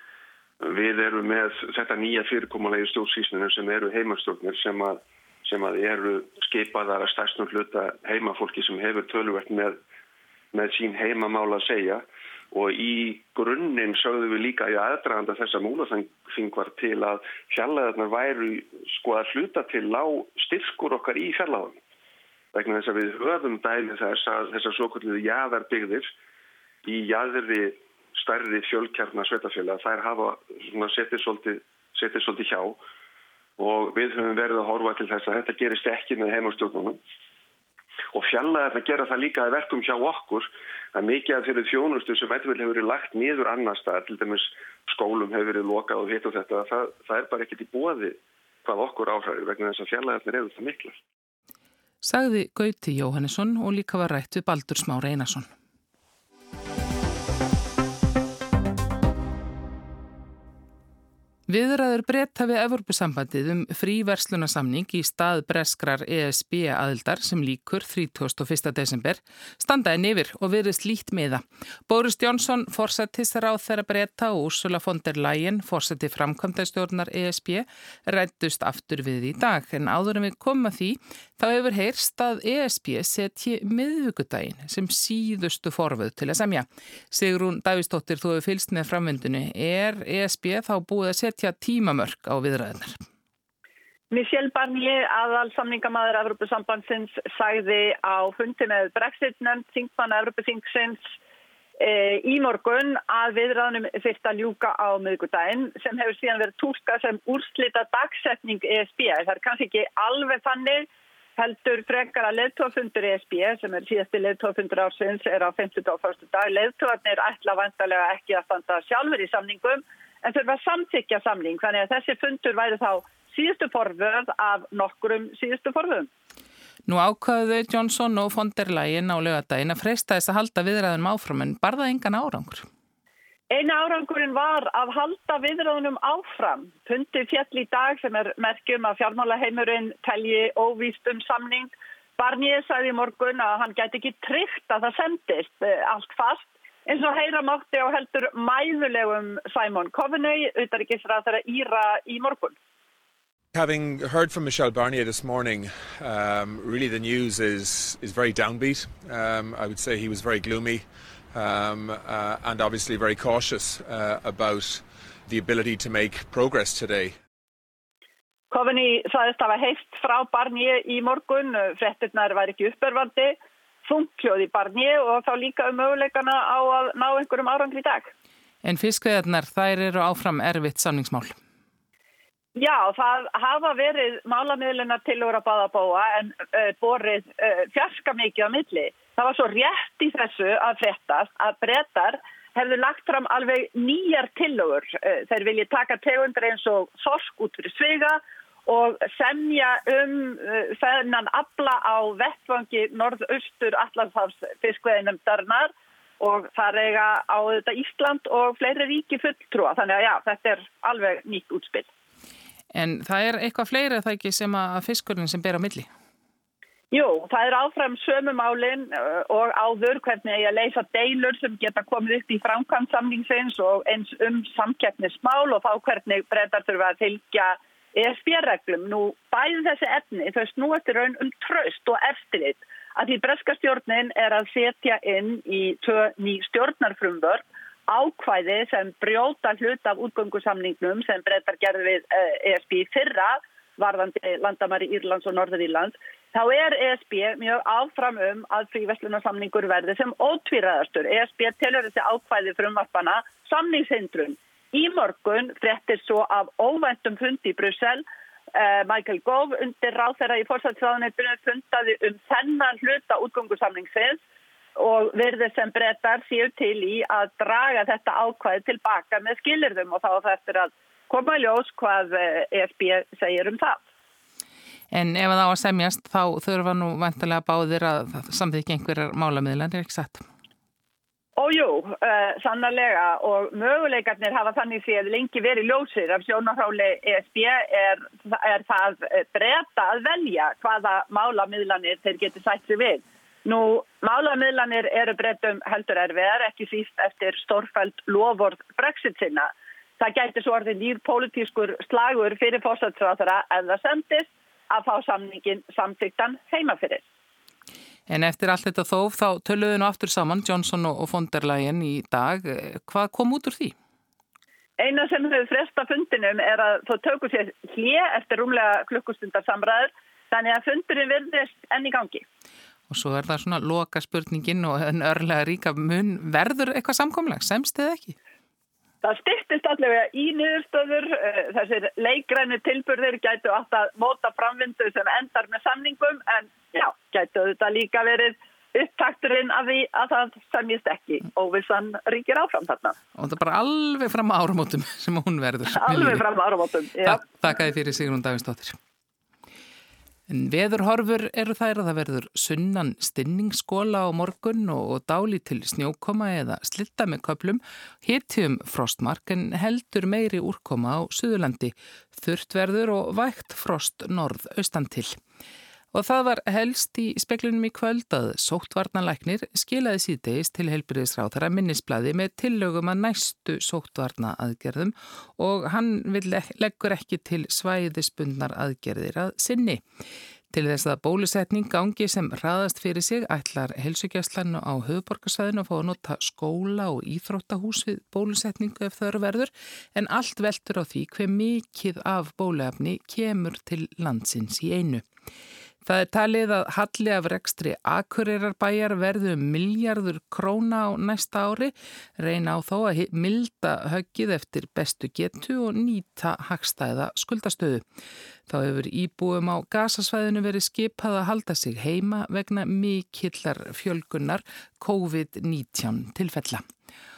við erum með þetta nýja fyrirkommalegi stjórnsýsninu sem eru heimastjórnir sem að, sem að eru skeipaðar að stærstum hluta heimafólki sem hefur töluvert með með sín heimamála að segja. Og í grunninn sögðum við líka í aðdraganda þess að múlaþing var til að fjallaðarnar væru sko að hluta til lág styrkur okkar í fjallaðan vegna þess að við höfum dæmi þess að þessar svo kvölduðu jæðarbyggðir í jæðri stærri fjölkjarnar sveitafjöla þær hafa setið svolítið, svolítið hjá. Og við höfum verið að horfa til þess að þetta gerist ekki með heimastjórnunum og fjallaðar að gera það líka að verkum hjá okkur að mikið af þeirri þjónustu sem eitthvað hefur verið lagt nýður annar stað, til dæmis skólum hefur verið lokað og hitt og þetta, það, það er bara ekkert í bóði hvað okkur áhræður vegna þess að fjallaðarnir eru það miklar. Sagði Gauti Jóhannesson og líka var rætt við Baldur Smára Einarsson. Viðræður breyta við Evropasambandið um fríverslunarsamning í stað breskrar ESB aðildar sem líkur 31. desember standaði nefir og virðist lít meða. Boris Jónsson fórsættis ráð þeirra breyta og Úrsula von der Leyen fórsætti framkvæmdastjórnar ESB rættust aftur við í dag en áður en við komum að því þá hefur heyrst að ESB setji miðugudaginn sem síðustu forfuð til að semja. Sigrún Davistóttir, þú hefur fylst með framvindunni. Er ESB þá búið að setja setja tímamörk á viðræðinar? Michel Barnier, aðal samningamæður Evropasambandsins, sagði á fundi með Brexit-nefnd, þingmanna Evropaþingsins e, í morgun að viðræðunum fyrst að ljúka á miðgudaginn sem hefur síðan verið tólka sem úrslita dagsetning ESB. Það er kannski ekki alveg þannig heldur frekar að leðtófundur ESB sem er síðasti leðtófundur ársins er á 50. og 1. dag. Leðtófarnir ætla vantarlega ekki að standa sjálfur í samningum en þurfa að samþykja samling þannig að þessi fundur væri þá síðustu forvöð af nokkurum síðustu forvöðum. Nú ákvaðuðu Johnson og von der Leyen á lögadaginn að freysta þess að halda viðræðunum áfram en barða engan árangur. Einu árangurinn var að halda viðræðunum áfram. Pundi fjall í dag sem er merkjum að fjármálaheimurinn telji óvíst um samning. Barnier sagði í morgun að hann gæti ekki tryggt að það sendist eh, allt fast eins og heyra mátti á heldur mæðulegum Simon Coveney, auðvitaðrikisra þeirra Íra í morgun. Having heard from Michelle Barnier this morning, um, really the news is, is very downbeat. Um, I would say he was very gloomy um, uh, and obviously very cautious uh, about the ability to make progress today. Kofini sagðist að hafa heilt frá Barnier í morgun, frettirnar væri ekki uppörfandi, þungkljóði Barnier og þá líka um möguleikana á að ná einhverjum árangri í dag. En fiskveðarnar, þær eru áfram erfitt samningsmál. Já, það hafa verið málamiðlunar til úr að báða bóa en uh, borið uh, fjarska mikið á milli. Það var svo rétt í þessu að frettast að brettar hefðu lagt fram alveg nýjar tillögur. Uh, þeir vilji taka tegundur eins og þorsk út fyrir svega og semja um þennan abla á vettvangi norðaustur Allandshavs fiskveðinum darnar og það reyga á þetta Ísland og fleiri ríki fulltrúa. Þannig að já, þetta er alveg nýtt útspill. En það er eitthvað fleiri það ekki sem að fiskurinn sem ber á milli? Jú, það er áfram sömumálinn og áður hvernig ég leysa deilur sem geta komið upp í framkvæmsamningseins og eins um samkeppnismál og þá hvernig breytar þurfa að fylgja ESB-reglum. Nú bæði þessi efni, þau snúast í raun um tröst og eftirlit að því breska stjórnin er að setja inn í ný stjórnarfrumvörð ákvæði sem brjóta hlut af útgöngusamningnum sem breytar gerði við ESB fyrra varðandi landamæri Írlands og Norður Írlands þá er ESB mjög áfram um að fríveslunarsamningur verði sem ótvíraðastur. ESB telur þessi ákvæði frumvarpana samningshindrun. Í morgun frettir svo af óvæntum fundi í Brussel Uh, Michael Gove undir ráð þeirra í fórsætsráðunetinu fundaði um þennan hluta útgöngusamningsins og verðið sem brettar séu til í að draga þetta ákvæði tilbaka með skilirðum og þá þessir að koma í ljós hvað ESB segir um það. En ef það á að semjast þá þurfa nú vantilega báðir að samþykja einhverjar málamiðlan, er ekki satt? Ójú, uh, sannarlega og möguleikarnir hafa þannig séð lengi verið ljósir af sjónarháli ESB er, er það breyta að velja hvaða málamiðlanir þeir geti sætt sér við. Nú, málamiðlanir eru breytum heldur erfiðar, ekki síst eftir stórfæld loford brexit sinna. Það gæti svo orðið nýr pólitískur slagur fyrir fórsætsráðara ef það sendist að fá samningin samþyktan heima fyrir. En eftir allt þetta þóf þá töluðu nú aftur saman Johnson og von der Leyen í dag. Hvað kom út úr því? Eina sem hefur fresta fundinum er að þú tökur sér hlje eftir rúmlega klukkustundar samræður þannig að fundurinn verðist enn í gangi. Og svo er það svona loka spurningin og en örlega ríka mun verður eitthvað samkomlag, semst eða ekki? Það styrtist allavega í niðurstöður, þessir leikrænu tilbyrðir gætu átt að móta framvindu sem endar með samningum en já, gætu þetta líka verið upptakturinn af því að það semjist ekki óvissan ríkir áfram þarna. Og það er bara alveg fram á árumótum sem hún verður. Alveg fram á árumótum, já. Takk að þið fyrir Sigrun Davinsdóttir. En veðurhorfur eru þær að það verður sunnan stinningsskóla á morgun og, og dáli til snjókoma eða slitta með köplum, hitjum frostmark en heldur meiri úrkoma á Suðurlandi, þurftverður og vægt frost norð-austan til. Og það var helst í speklinum í kvöld að sóttvarnalæknir skilaði síðdeis til helbriðisráþara minnisbladi með tillögum að næstu sóttvarna aðgerðum og hann leggur ekki til svæðispundnar aðgerðir að sinni. Til þess að bólusetning gangi sem raðast fyrir sig ætlar helsugjastlannu á höfuborgarsvæðinu að fá að nota skóla og íþróttahús við bólusetningu ef þau eru verður en allt veldur á því hver mikið af bólefni kemur til landsins í einu. Það er talið að halli af rekstri Akureyrarbæjar verðu miljardur króna á næsta ári, reyna á þó að milda höggið eftir bestu getu og nýta hagstæða skuldastöðu. Þá hefur íbúum á gasasvæðinu verið skipað að halda sig heima vegna mikillar fjölgunnar COVID-19 tilfella.